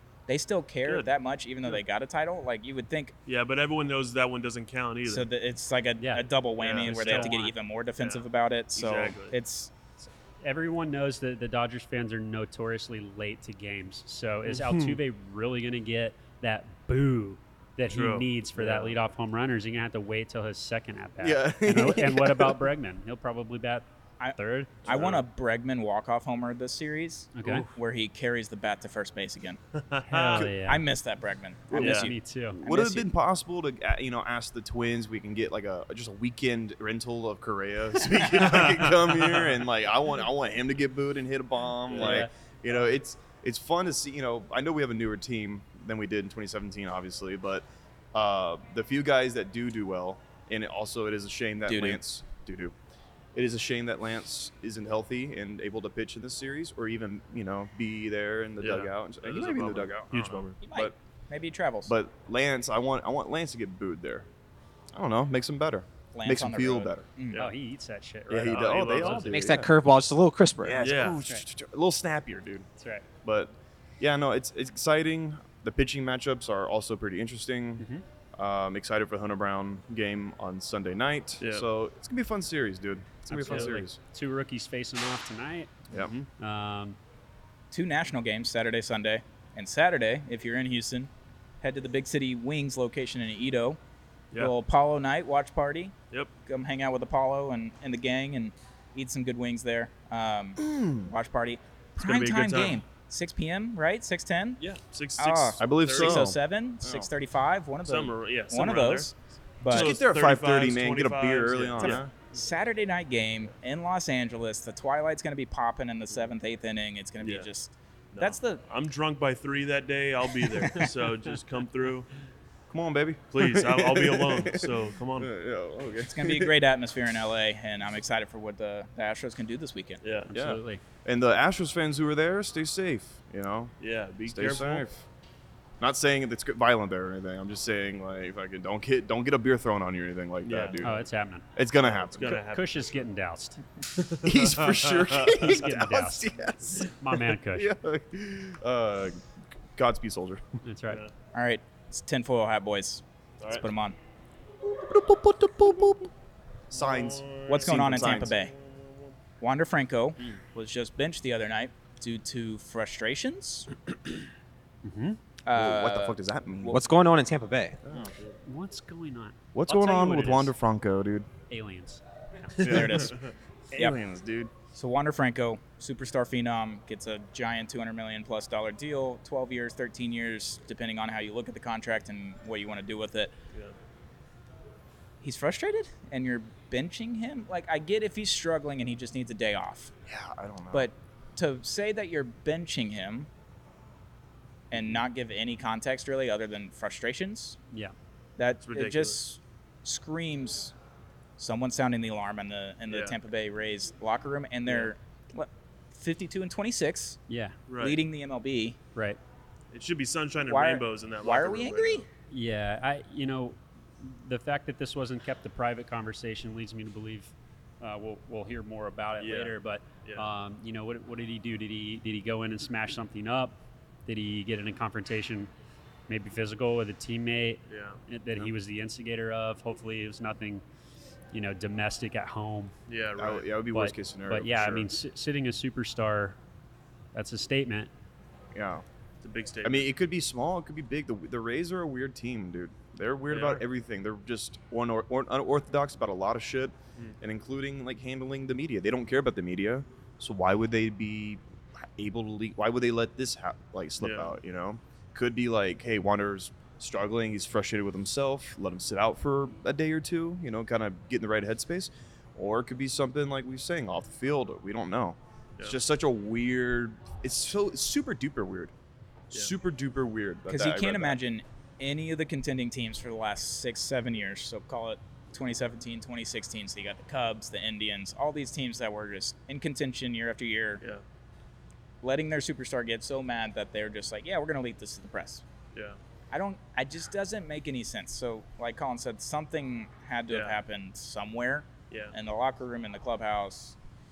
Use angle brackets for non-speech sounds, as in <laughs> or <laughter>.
they still care Good. that much, even though they got a title. Like you would think. Yeah, but everyone knows that one doesn't count <laughs> either. So that it's like a, Yeah. a double Yeah, whammy they where they have to still get want- even more defensive about it. So Exactly. it's Everyone knows that the Dodgers fans are notoriously late to games. So is Mm-hmm. Altuve really going to get that boo that True. he needs for that Yeah. leadoff home run, or is he going to have to wait till his second at bat? Yeah. and, what- and what <laughs> about Bregman? He'll probably bat I- third. I want a Bregman walk off homer this series, Okay. where he carries the bat to first base again. Hell yeah. I miss that Bregman. I Yeah. miss you. Me too. I Would it miss have you. been possible to uh, you know ask the twins we can get like a just a weekend rental of Correa <laughs> so we can like, come here and like I want I want him to get booed and hit a bomb Yeah. like you know it's it's fun to see you know I know we have a newer team than we did in 2017 obviously but uh, the few guys that do do well and it also it is a shame that Doo-doo. Lance do do it is a shame that Lance isn't healthy and able to pitch in this series or even you know be there in the Yeah. dugout and uh, That he is might a be in the bummer. dugout I Huge don't know. bummer. He might. but Maybe he travels. but Lance, I want I want Lance to get booed there. I don't know. Makes him better. Lance makes on him the feel road. better. Mm. Yeah. Oh, he eats that shit Yeah, right he off. does. he Oh, they loves all it. do. Makes yeah. that curveball just a little crisper. Yeah, it's- Yeah. ooh, ch- ch- ch- a little snappier, dude. That's right. But yeah, no, it's it's exciting. The pitching matchups are also pretty interesting. Um, excited for the Hunter Brown game on Sunday night. Yeah. So it's gonna be a fun series, dude. It's gonna Absolutely. be a fun series. Two rookies facing off tonight. Yeah. Um, Two national games Saturday, Sunday, and Saturday. If you're in Houston, head to the Big City Wings location in Edo. Yeah. Little Apollo night watch party. yep. Come hang out with Apollo and, and the gang and eat some good wings there. Um, Watch party. gonna Prime be a good time, time. game. 6 p.m. Right? 6:10. Yeah. Six. six Ah. I believe thirty. so. 607, 635. One of Somewhere, those. Oh. yeah, one of somewhere around those. Just But So- get there at 35s, 5:30, man. Get a beer 25s, early yeah. on. Yeah. huh? Saturday night game in Los Angeles. The twilight's going to be popping in the seventh, eighth inning. It's going to be Yeah. just. No. That's the I'm drunk by three that day. I'll <laughs> be there. so just come through, Come on, baby. please. I'll, I'll be alone. So come Yeah, yeah, on. okay. It's going to be a great atmosphere in LA, and I'm excited for what the, the Astros can do this weekend. Yeah. absolutely. And the Astros fans who are there, stay safe. You know, Yeah. Be Stay careful. safe. Not saying it's violent there or anything. I'm just saying like fucking don't get don't get a beer thrown on you or anything like Yeah. that, dude. Oh, it's happening. it's gonna happen. It's gonna happen. Kush is getting doused. <laughs> He's for sure getting He's getting doused, doused. <laughs> Yes. My man, Kush. <laughs> Yeah. Uh, Godspeed, soldier. That's right. Yeah. All right, it's tinfoil hat, boys. All Let's right. put them on. Signs. What's going Seen on in Tampa signs. Bay? Wander Franco Hmm. was just benched the other night due to <clears throat> frustrations. Uh, mm-hmm. Whoa, what the fuck does that mean? What's going on in Tampa Bay? What's going on? What's I'll going tell you on what with it is. Wander Franco, dude? Aliens. There it is. Yep. Aliens, dude. So Wander Franco, superstar phenom, gets a giant 200 million plus dollar deal, 12 years, 13 years, depending on how you look at the contract and what you want to do with it. Yeah. He's frustrated, and you're benching him. Like I get if he's struggling and he just needs a day off, Yeah, I don't know. but to say that you're benching him and not give any context really other than frustrations, Yeah. that it ridiculous. just screams someone sounding the alarm in the in the Yeah. Tampa Bay Rays locker room, and they're what 52 and 26, Yeah. Right. leading the MLB. Right. It should be sunshine and Why are- rainbows in that. Why locker are we room right angry? now. Yeah. I. You know, the fact that this wasn't kept a private conversation leads me to believe uh, we'll we'll hear more about it Yeah. later. But Yeah. um, you know, what what did he do? Did he did he go in and smash something up? Did he get in a confrontation, maybe physical with a teammate? Yeah. it- that he was the instigator of. Hopefully, it was nothing, you know, domestic at home. that Yeah. would, Right. yeah, that would be but, worst case scenario. but yeah, for I mean, sure. s- sitting a superstar, that's a statement. yeah. It's a big I statement. mean, it could be small, it could be big. The, the Rays are a weird team, dude. They're weird They about are. everything. They're just un- or, unorthodox about a lot of shit, Hmm. and including like handling the media. They don't care about the media, so why would they be able to? Le- why would they let this ha- like slip Yeah. out? You know, could be like, hey, Wander's struggling. He's frustrated with himself. Let him sit out for a day or two, you know, kind of get in the right headspace. Or it could be something like we were saying off the field. We don't know. It's Yeah. just such a weird. It's so it's super duper weird. Yeah. Super duper weird. about because that. you I read can't that. imagine any of the contending teams for the last six seven years so call it 2017 2016 so you got the cubs the indians all these teams that were just in contention year after year Yeah. letting their superstar get so mad that they're just like yeah we're gonna leak this to the press Yeah. i don't i just doesn't make any sense so like colin said something had to have Yeah. happened somewhere Yeah. in the locker room in the clubhouse